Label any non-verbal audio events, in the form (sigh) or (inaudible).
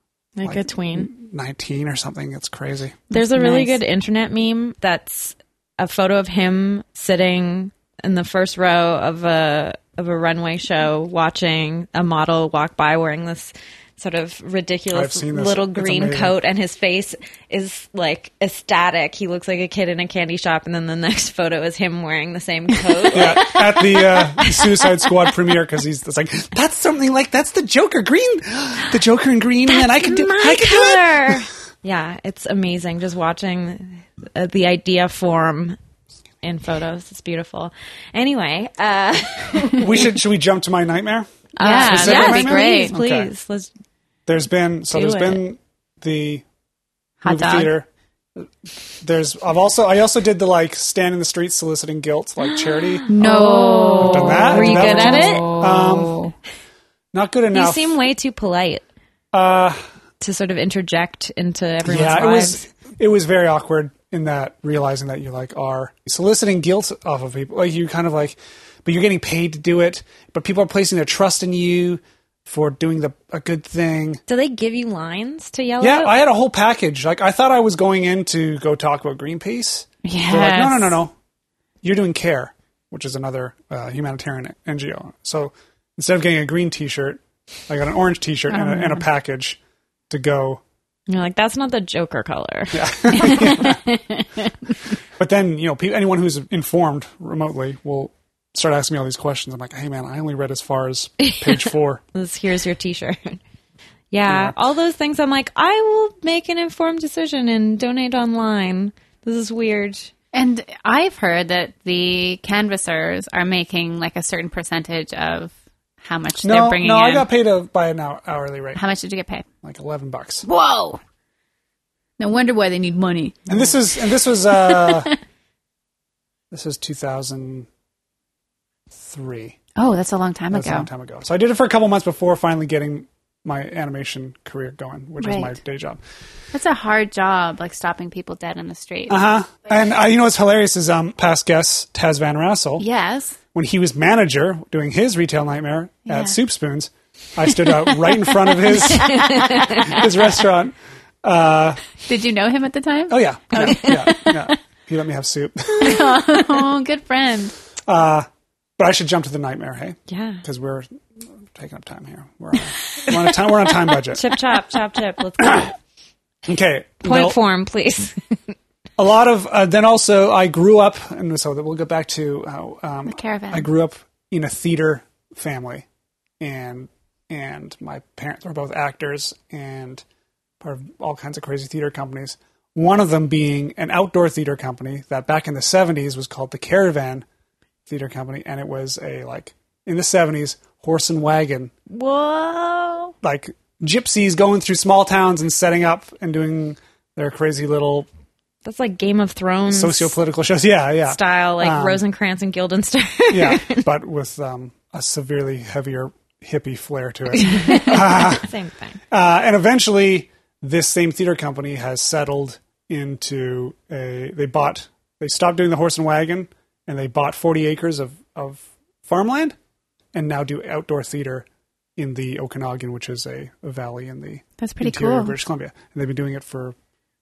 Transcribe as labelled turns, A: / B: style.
A: like a tween.
B: 19 or something. It's crazy.
A: There's a really
C: nice.
A: good internet meme that's a photo of him sitting in the first row of a of a runway show watching a model walk by wearing this sort of
B: I've
A: ridiculous
B: seen this.
A: little
B: It's
A: green
B: amazing.
A: coat and his face is like ecstatic. He looks like a kid in a candy shop and then the (laughs) next photo is him wearing the same coat.
B: Yeah, at the uh, Suicide Squad premiere because he's it's like that's something like that's the Joker green, the Joker in green, and I can (laughs) do
A: My
B: I can do it.
A: color. yeah, it's amazing just watching uh, the idea form in photos. It's beautiful. Anyway, uh
B: We should should we jump to my nightmare?
C: Yeah,
A: Yes,
B: that
A: yes,
B: would be
A: please,
C: Ah, great.
A: Please,
B: Okay.
A: let's
B: There's been so
A: Do
B: there's
A: it.
B: been the
C: Hot
B: movie
C: dog.
B: theater. There's I've also I also did the like stand in the street soliciting guilt like charity.
C: No.
B: Done that. Um,
A: Were you
B: That
A: good
B: was
A: at
B: awesome.
A: it?
C: Oh.
B: Not good
A: You
B: enough.
A: seem way too polite
B: uh,
A: to sort of interject into everyone's
B: yeah, it
A: lives.
B: was it was very awkward in that realizing that you like are soliciting guilt off of people. Like you kind of like, but you're getting paid to do it. But people are placing their trust in you for doing the a good thing.
A: Do they give you lines to yell
B: Yeah,
A: at?
B: I had a whole package. Like I thought I was going in to go talk about Greenpeace.
C: Yes.
B: They're like, no, no, no, no. You're doing CARE, which is another uh, humanitarian NGO. So instead of getting a green T-shirt, I got an orange T-shirt and, a, and a package to go.
A: You're like, that's not the Joker
B: (laughs)
A: color.
B: But then you know, pe- anyone who's informed remotely will start asking me all these questions. I'm like, hey man, I only read as far
C: (laughs)
B: as page four.
A: This- here's your T-shirt. (laughs) Yeah, all those things. I'm like, I will make an informed decision and donate online. This is weird.
C: And I've heard that the canvassers are making like a certain percentage of how much
B: no,
C: they're bringing
B: no,
C: in.
B: I got paid a, by an hour, hourly rate,
C: how much did you get paid?
B: like eleven bucks.
C: Whoa. No wonder why they need money.
B: And this is and this
C: (laughs)
B: was uh, this was 2003.
C: Oh, that's a long time
B: That's a
C: ago.
B: long time ago. So I did it for a couple months before finally getting my animation career going, which was my
C: Right.
B: day job.
C: That's a hard job, like stopping people dead in the street.
B: Uh huh. And uh, you know what's hilarious is um past guest Taz Van Rassel
C: Yes.
B: when he was manager doing his retail nightmare
C: Yeah.
B: at Soup Spoons. I stood out right in front
A: (laughs)
B: of his his restaurant.
C: Did you know him at the
B: (laughs)
C: time?
B: Oh yeah, yeah, yeah, yeah. He let me have soup. (laughs)
C: Oh, good friend.
B: But I should jump to the nightmare, hey? (laughs)
A: Yeah.
B: Because we're taking up time here. We're on, we're on a time. We're on a
A: (laughs)
B: time budget.
A: Chip chop chop chip. Let's
B: (coughs)
A: go.
B: Okay.
A: Point
B: Well,
A: form, please.
B: (laughs) a lot of uh, then also I grew up, and so that we'll get back to how um,
C: Caravan.
B: I grew up in a theater family, and and my parents were both actors and part of all kinds of crazy theater companies. One of them being an outdoor theater company that back in the '70s was called the Caravan Theater Company, and it was a like in the '70s horse and wagon
A: Whoa.
B: like gypsies going through small towns and setting up and doing their crazy little
A: That's like Game of Thrones
B: socio-political shows. Yeah, yeah.
A: style, like
B: Um,
A: Rosencrantz and Guildenstern.
B: yeah, but with um, a severely heavier hippie flair to it.
A: Same thing.
B: Uh, and eventually, this same theater company has settled into a. They bought. They stopped doing the horse and wagon, and they bought forty acres of of farmland, and now do outdoor theater in the Okanagan, which is a, a valley in the
C: That's pretty
B: interior
C: cool.
B: of British Columbia, and they've been doing it for